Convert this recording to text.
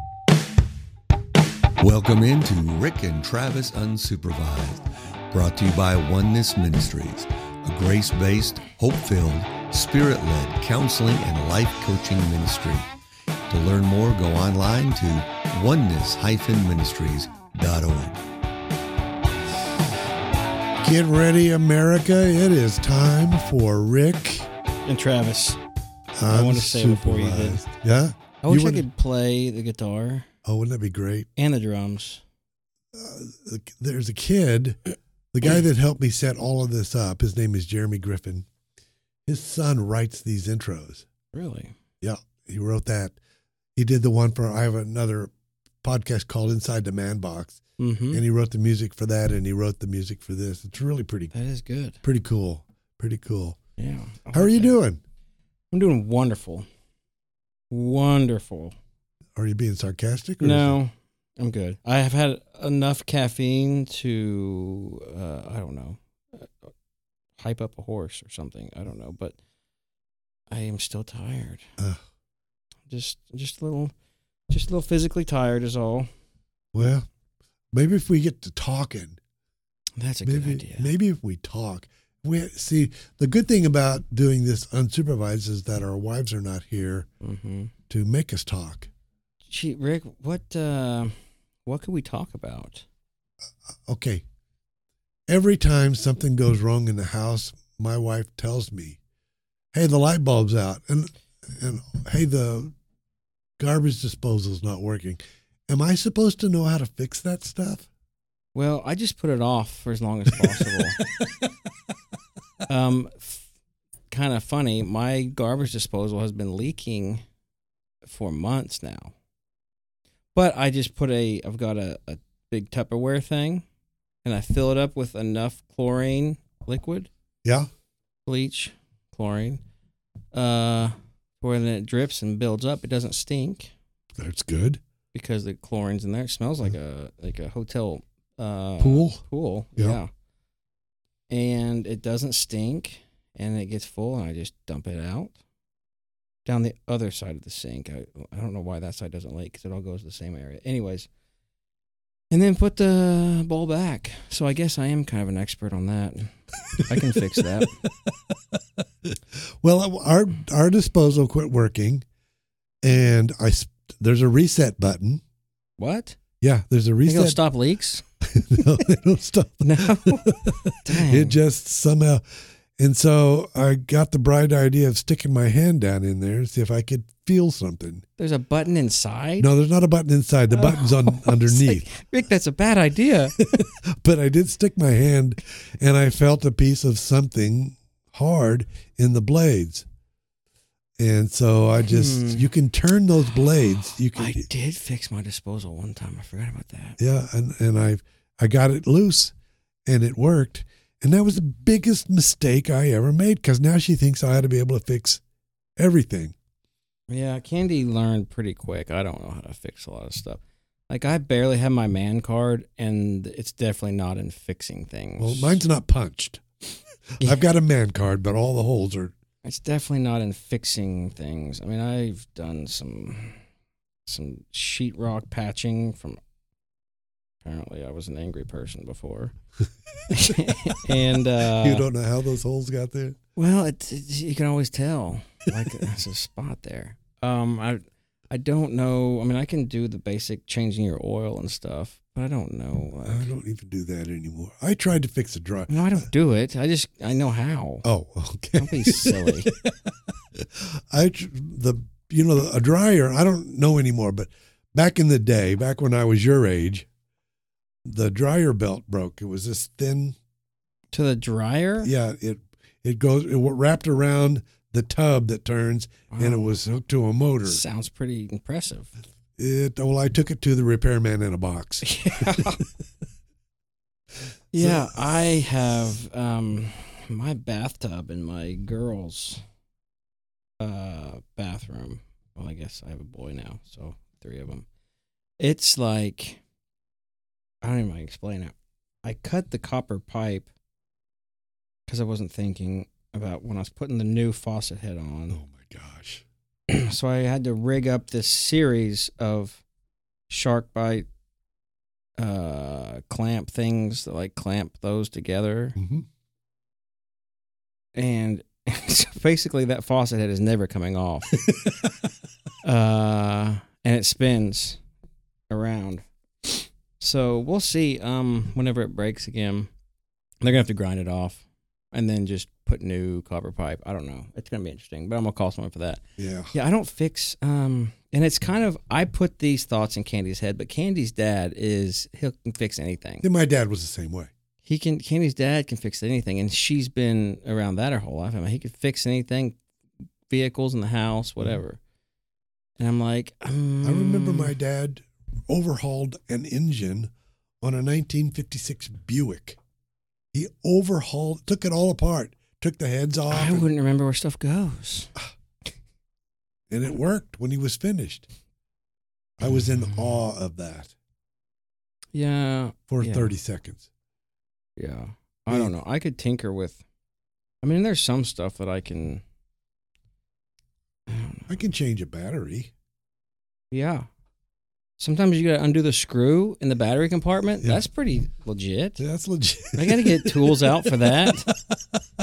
Welcome into Rick and Travis Unsupervised, brought to you by Oneness Ministries, a grace based, hope filled, spirit led counseling and life coaching ministry. To learn more, go online to oneness ministries.org. Get ready, America. It is time for Rick. And Travis, I want to say before you did. Unsupervised. Yeah? I wish You I would- could play the guitar Oh, wouldn't that be great? and the drums. There's a kid, the guy that helped me set all of this up. His name is Jeremy Griffin. His son writes these intros. Really? Yeah, he wrote that. He did the one for, I have another podcast called Inside the Man Box, Mm-hmm. and he wrote the music for that, and he wrote the music for this. It's really pretty, That is good. pretty cool. Pretty cool. Yeah. I How are like you that. doing? I'm doing wonderful. Wonderful. Are you being sarcastic? is it- No, I'm good. I have had enough caffeine to, uh, I don't know, uh, hype up a horse or something. I don't know, but I am still tired. Ugh. Just, just a little, just a little physically tired is all. Well, maybe if we get to talking, That's a maybe good idea. maybe if we talk, we see the good thing about doing this unsupervised is that our wives are not here Mm-hmm. to make us talk. Gee, Rick, what uh, what could we talk about? Okay, every time something goes wrong in the house, my wife tells me, "Hey, the light bulb's out," and and hey, the garbage disposal's not working. Am I supposed to know how to fix that stuff? Well, I just put it off for as long as possible. um, f- kind of funny. My garbage disposal has been leaking for months now, but I just put a. I've got a, a big Tupperware thing, and I fill it up with enough chlorine liquid, Yeah. bleach, chlorine, uh, where then it drips and builds up. It doesn't stink. That's good. because the chlorine's in there. It smells like a like a hotel uh, Mm. Pool? Pool, Yeah. yeah. And it doesn't stink, and it gets full, and I just dump it out down the other side of the sink. I I don't know why that side doesn't leak because it all goes to the same area. Anyways, and then put the bowl back. So I guess I am kind of an expert on that. I can fix that. Well, our our disposal quit working, and I s- there's a reset button. What? Yeah, there's a You think it'll reset. stop leaks? no, it'll stop. No. Dang. It just somehow, and so I got the bright idea of sticking my hand down in there and see if I could feel something. There's a button inside. No, there's not a button inside. The button's on Oh, I was like, underneath. Rick, that's a bad idea. But I did stick my hand, and I felt a piece of something hard in the blades. And so I just Hmm. you can turn those blades. You can I did fix my disposal one time. I forgot about that. Yeah, and and I I got it loose, and it worked, and that was the biggest mistake I ever made because now she thinks I ought to be able to fix everything. Yeah, Candy learned pretty quick. I don't know how to fix a lot of stuff. Like I barely have my man card, and it's definitely not in fixing things. Well, mine's not punched. I've got a man card, but all the holes are. It's definitely not in fixing things. I mean, I've done some some sheetrock patching from apparently I was an angry person before. and uh you don't know how those holes got there. Well, it, it you can always tell. Like there's a spot there. Um, I I don't know. I mean, I can do the basic changing your oil and stuff, but I don't know. I Like, don't even do that anymore. I tried to fix a dry. no, I don't do it. I just I know how. Oh, okay. Don't be silly. I tr- the you know a dryer. I don't know anymore, but back in the day, back when I was your age, the dryer belt broke. It was this thin to the dryer. Yeah, it it goes it wa- wrapped around the tub that turns, and it Wow. was hooked to a motor. sounds pretty impressive. It well, I took it to the repairman in a box. Yeah. yeah, I have um my bathtub in my girls' uh bathroom. Well, I guess I have a boy now, so three of them. It's like I don't even know how to explain it. I cut the copper pipe because I wasn't thinking about when I was putting the new faucet head on. Oh my gosh. so I had to rig up this series of shark bite uh clamp things that like clamp those together. Mm-hmm. and so basically that faucet head is never coming off. uh, and it spins around. So we'll see. Um, whenever it breaks again, they're gonna have to grind it off and then just put new copper pipe. I don't know. It's gonna be interesting, but I'm gonna call someone for that. Yeah. Yeah, I don't fix. Um, and it's kind of I put these thoughts in Candy's head, but Candy's dad is he can fix anything Then my dad was the same way. he can Candy's dad can fix anything, and she's been around that her whole life. I mean, he could fix anything, vehicles in the house, whatever. And I'm like, Mm-hmm. I remember um, my dad overhauled an engine on a 1956 Buick. He overhauled, took it all apart, took the heads off, I and- wouldn't remember where stuff goes. and it worked when he was finished. I was in Hmm. awe of that Yeah, for Yeah. 30 seconds. yeah. Mm. I don't know. I could tinker with. I mean, there's some stuff that I can. I don't know. I can change a battery. Yeah. Sometimes you gotta undo the screw in the battery compartment. Yeah. That's pretty legit. Yeah, That's legit. I gotta get tools out for that.